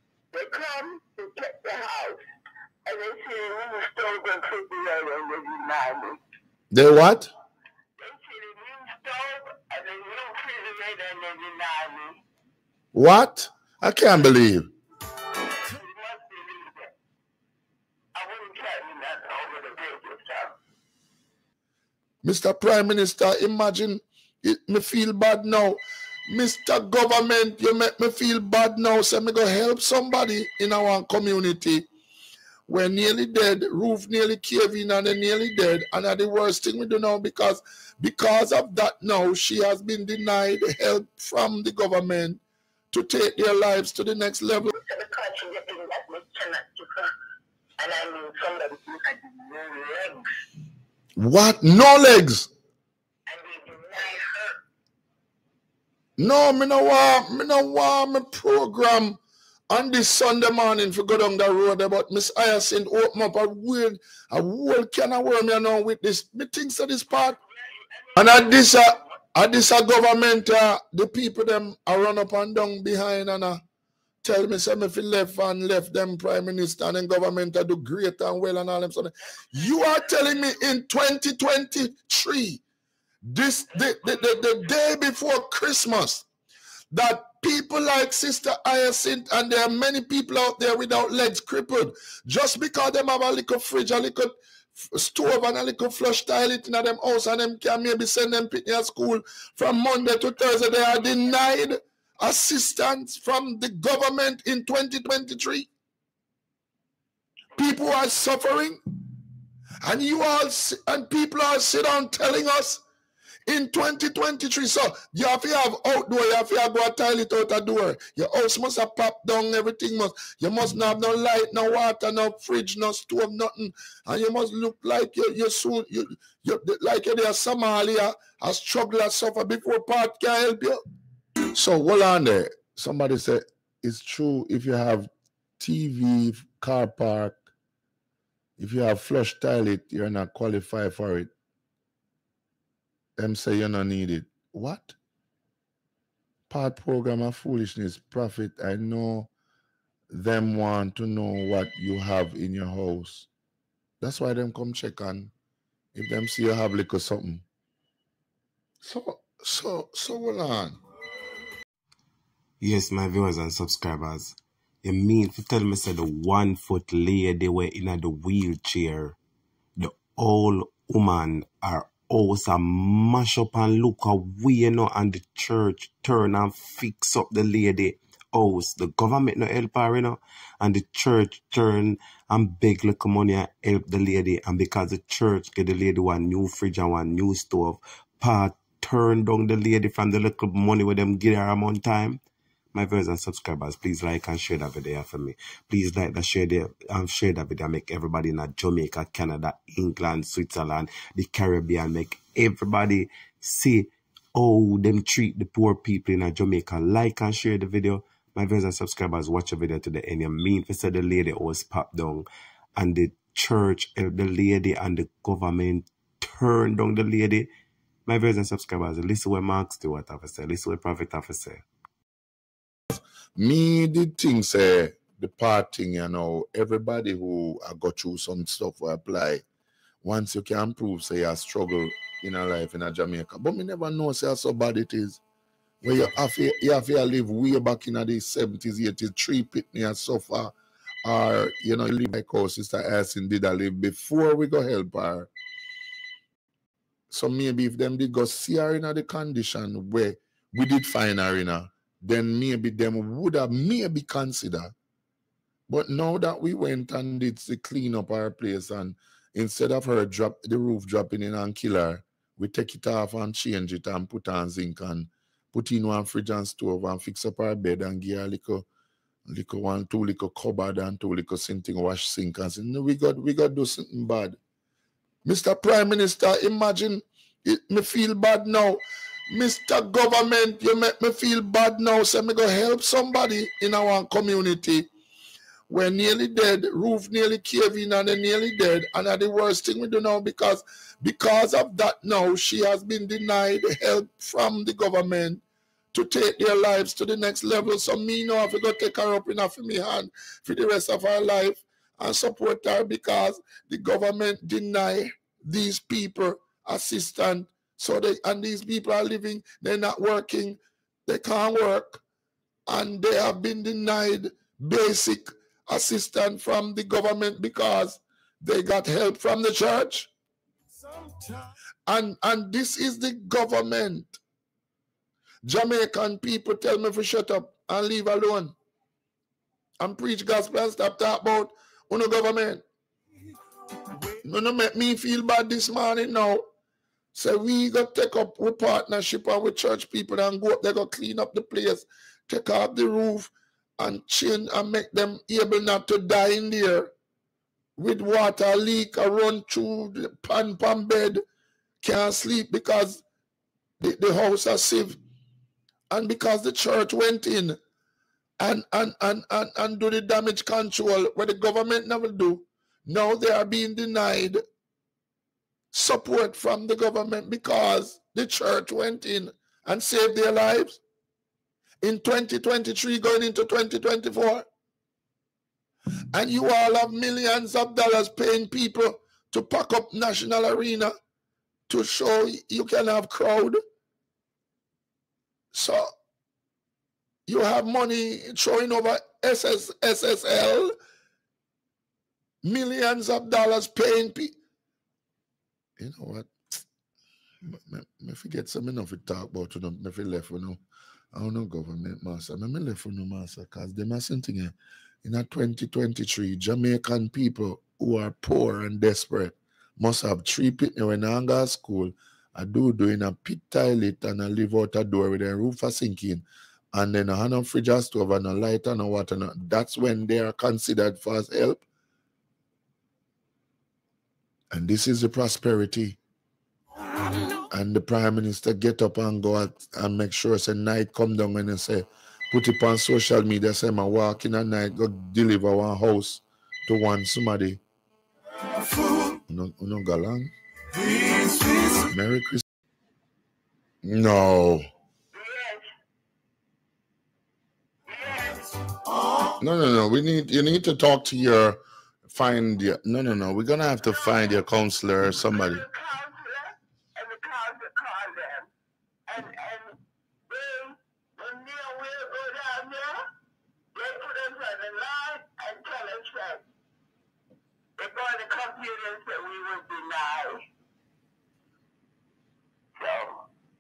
They come to check the house and they see oh, the new stove and refrigerator and they deny me. They what? They see the new stove and the new refrigerator and they deny me. What? I can't believe. Mr. Prime Minister, imagine it me feel bad now. Mr. Government, you make me feel bad now. Say me go help somebody in our community. We're nearly dead, roof nearly cave in and they're nearly dead. And that's the worst thing we do now because because of that now she has been denied help from the government to take their lives to the next level. To What? Her. No, me no want, me no want me program on this Sunday morning for go down the road but Miss Hyacinth open up a weird, a whole can of worm, you know, with this, me thinks of this part. And at this, uh, at this uh, government, uh, the people them are run up and down behind and uh, tell me some if you left and left them prime minister and government uh, do great and well and all them something. You are telling me in 2023, this the, the, the, the day before Christmas, that people like Sister Hyacinth and there are many people out there without legs crippled just because them have a little fridge, a little stove and a little flush toilet in them house and them can maybe send them at school from Monday to Thursday. They are denied assistance from the government in 2023. People are suffering and you all and people are sit down telling us in 2023. So you have to have outdoor, you have to have go toilet out a door. Your house must have popped down, everything must. You must not have no light, no water, no fridge, no stove, nothing. And you must look like you you soon you, you like you're there Somalia, a struggle, a suffer before PATH can help you. So hold on there. Somebody said it's true if you have TV, car park, if you have flush toilet, you're not qualified for it. Them say you're not needed. What? PATH program of foolishness, profit. I know them want to know what you have in your house. That's why them come check on. If them see you have little something. So so so hold on. Yes, my viewers and subscribers. You mean to tell me say the one foot lady were in a the wheelchair, the old woman are also mash up and look away, you know, and the church turn and fix up the lady house. The government no help her, you know, and the church turn and beg little money and help the lady. And because the church get the lady one new fridge and one new stove, PATH turn down the lady from the little money with them get her month time my viewers and subscribers, please like and share that video for me. Please like the share the um, share that video. Make everybody in Jamaica, Canada, England, Switzerland, the Caribbean. Make everybody see how them treat the poor people in Jamaica. Like and share the video. My viewers and subscribers, watch the video to the end. You mean say the lady was popped down, and the church the lady, and the government turned down the lady. My viewers and subscribers, listen what Mark Stewart have to say. Listen what Prophet say. Me did think say the PATH thing, you know, everybody who I got through some stuff will apply. Once you can prove say you struggle in a life in a Jamaica. But me never know say how so bad it is. Where you have to, you have to live way back in the 70s, 80s, three pitney and suffer. Or, you know, live like our sister Aston did I live before we go help her. So maybe if them did go see her in the condition where we did find her in her, then maybe them would have maybe consider. But now that we went and did the clean up our place and instead of her drop the roof dropping in and kill her, we take it off and change it and put on zinc and put in one fridge and stove and fix up our bed and give her little little one, two little cupboard and two little something wash sink and say, no, we got we got do something bad. Mr. Prime Minister, imagine it me feel bad now. Mr. Government, you make me feel bad now. Say me go help somebody in our community. We're nearly dead, roof nearly caved in and they're nearly dead. And are the worst thing we do now because because of that now she has been denied help from the government to take their lives to the next level. So me now have to go take her up in my hand for the rest of her life and support her because the government deny these people assistance. So they and these people are living, they're not working, they can't work, and they have been denied basic assistance from the government because they got help from the church. And and this is the government. Jamaican people tell me to shut up and leave alone. And preach gospel and stop talking about uno government. No, no make me feel bad this morning now. So we got take up with partnership and with church people and go up there, go clean up the place, take off the roof and change and make them able not to die in there with water leak or run through the pan pan bed, can't sleep because the, the house is sieve. And because the church went in and, and, and, and, and do the damage control where the government never do, now they are being denied support from the government because the church went in and saved their lives? In 2023 going into 2024 and you all have millions of dollars paying people to pack up national arena to show you can have crowd. So you have money showing over SS, SSL millions of dollars paying people you know what? Me, me forget some enough to talk about you know, me fi left you know. I don't know government master. Me, me left you know master because are something here. In a 2023, Jamaican people who are poor and desperate must have three pitney when I go school. I do doing a pit toilet and I live out a door with a roof a sinking. And then a hand on fridge stove and a light and a water. That's when they are considered for help. And this is the prosperity. And the prime minister get up and go and make sure say night come down and say, put it on social media, say my walk in at night, go deliver one house to one somebody. No, no galang. Merry Christmas. No. No, no, no. We need you need to talk to your find your no no no we're gonna have to find your counselor or somebody and the counselor called them. And, and they, when they will go down there, they put us on the line and tell us that they're going to computers that we would deny. So,